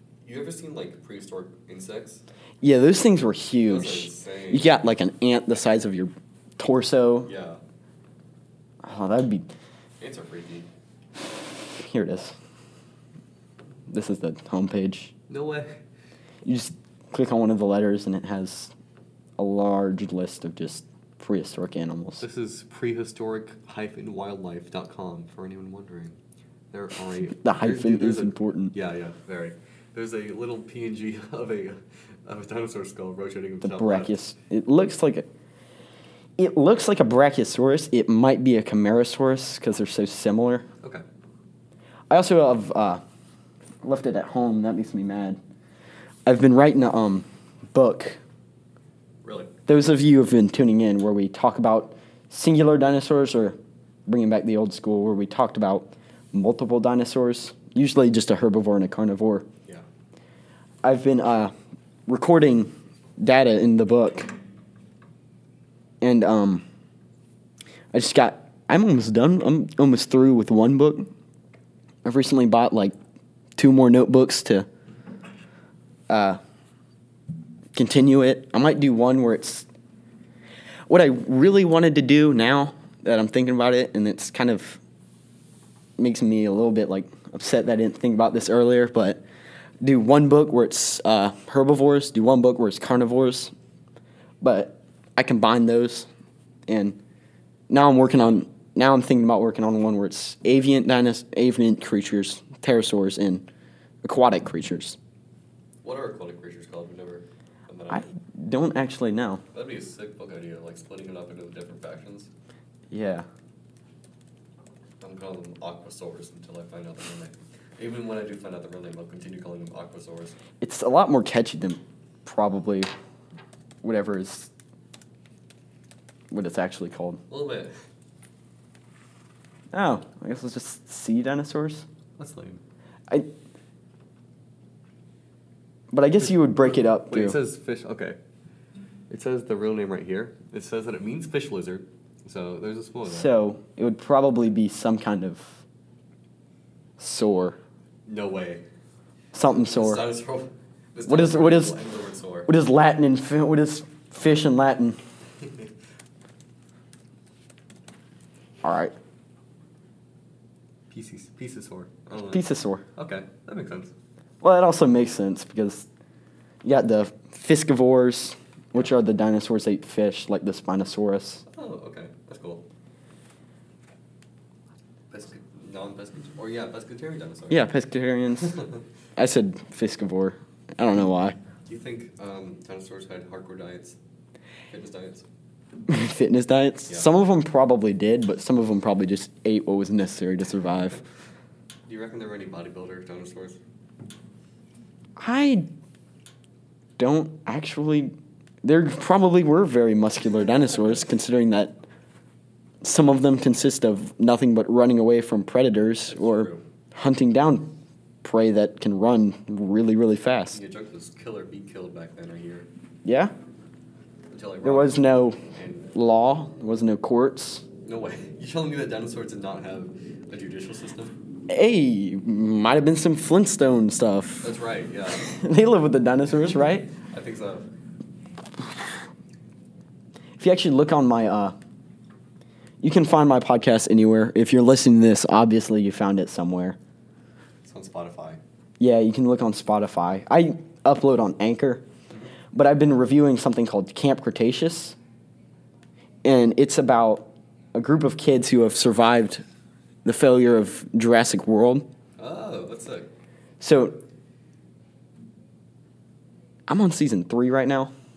you ever seen like prehistoric insects? Yeah, those things were Those are huge. insane. You got like an ant the size of your torso. Yeah. Oh, that'd be. Ants are freaky. Here it is. This is the homepage. No way. You just click on one of the letters and it has a large list of just prehistoric animals. This is prehistoric-wildlife.com for anyone wondering. There are a The hyphen there's is a- important. Yeah, yeah, very. There's a little PNG of a of a dinosaur skull rotating in The top left. brachios. It looks like a. It looks like a brachiosaurus. It might be a camarasaurus because they're so similar. Okay. I also have uh, left it at home. That makes me mad. I've been writing a um, book. Really? Those of you who've been tuning in, where we talk about singular dinosaurs or bringing back the old school, where we talked about multiple dinosaurs usually just a herbivore and a carnivore. Yeah. I've been uh, recording data in the book, and um, I just got. I'm almost done. I'm almost through with one book. I've recently bought like two more notebooks to uh, continue it. I might do one where it's what I really wanted to do now that I'm thinking about it, and it's kind of makes me a little bit like upset that I didn't think about this earlier, but do one book where it's uh, herbivores, do one book where it's carnivores, but I combine those, and now I'm working on now I'm thinking about working on one where it's avian dinos- avian creatures, pterosaurs, and aquatic creatures. What are aquatic creatures called? We've never. done that. I don't actually know. That'd be a sick book idea, like splitting it up into different factions. Yeah. I'm calling them Aquasaurus until I find out the real name. Even when I do find out the real name, I'll continue calling them Aquasaurus. It's a lot more catchy than probably whatever is what it's actually called. A little bit. Oh, I guess it's just sea dinosaurs. That's lame. I. But I guess you would break it up Wait, too. it says fish. Okay. It says the real name right here. It says that it means fish lizard. So there's a spoiler. so it would probably be some kind of sore, no way. something This sore. dinosaur. This What is- dinosaur what is- will end the word sore. What is Latin and fi- what is fish in Latin? All right, Pieces. Pieces sore. I don't know. pizza sore. Okay, that makes sense. Well, it also makes sense because you got the fiscivores, which are the dinosaurs that eat fish, like the Spinosaurus. Oh, okay, that's cool. Pesca- non-pescatarian, or yeah, pescatarian dinosaur. Yeah, pescatarians. I said fiscivore. I don't know why. Do you think um, dinosaurs had hardcore diets, fitness diets? Fitness diets. Yeah. Some of them probably did, but some of them probably just ate what was necessary to survive. Do you reckon there were any bodybuilder dinosaurs? I don't actually. There probably were very muscular dinosaurs, considering that some of them consist of nothing but running away from predators That's or true. hunting down prey that can run really, really fast. Your joke was kill or be killed back then. I hear. Yeah? Until I There was no And law, there was no courts. no way. You telling me that dinosaurs did not have a judicial system? Hey, might have been some Flintstone stuff. That's right. Yeah, they live with the dinosaurs, right? I think so. If you actually look on my, uh, you can find my podcast anywhere. If you're listening to this, obviously you found it somewhere. It's on Spotify. Yeah, you can look on Spotify. I upload on Anchor, but I've been reviewing something called Camp Cretaceous, and it's about a group of kids who have survived the failure of Jurassic World. Oh, that's sick. So I'm on season three right now.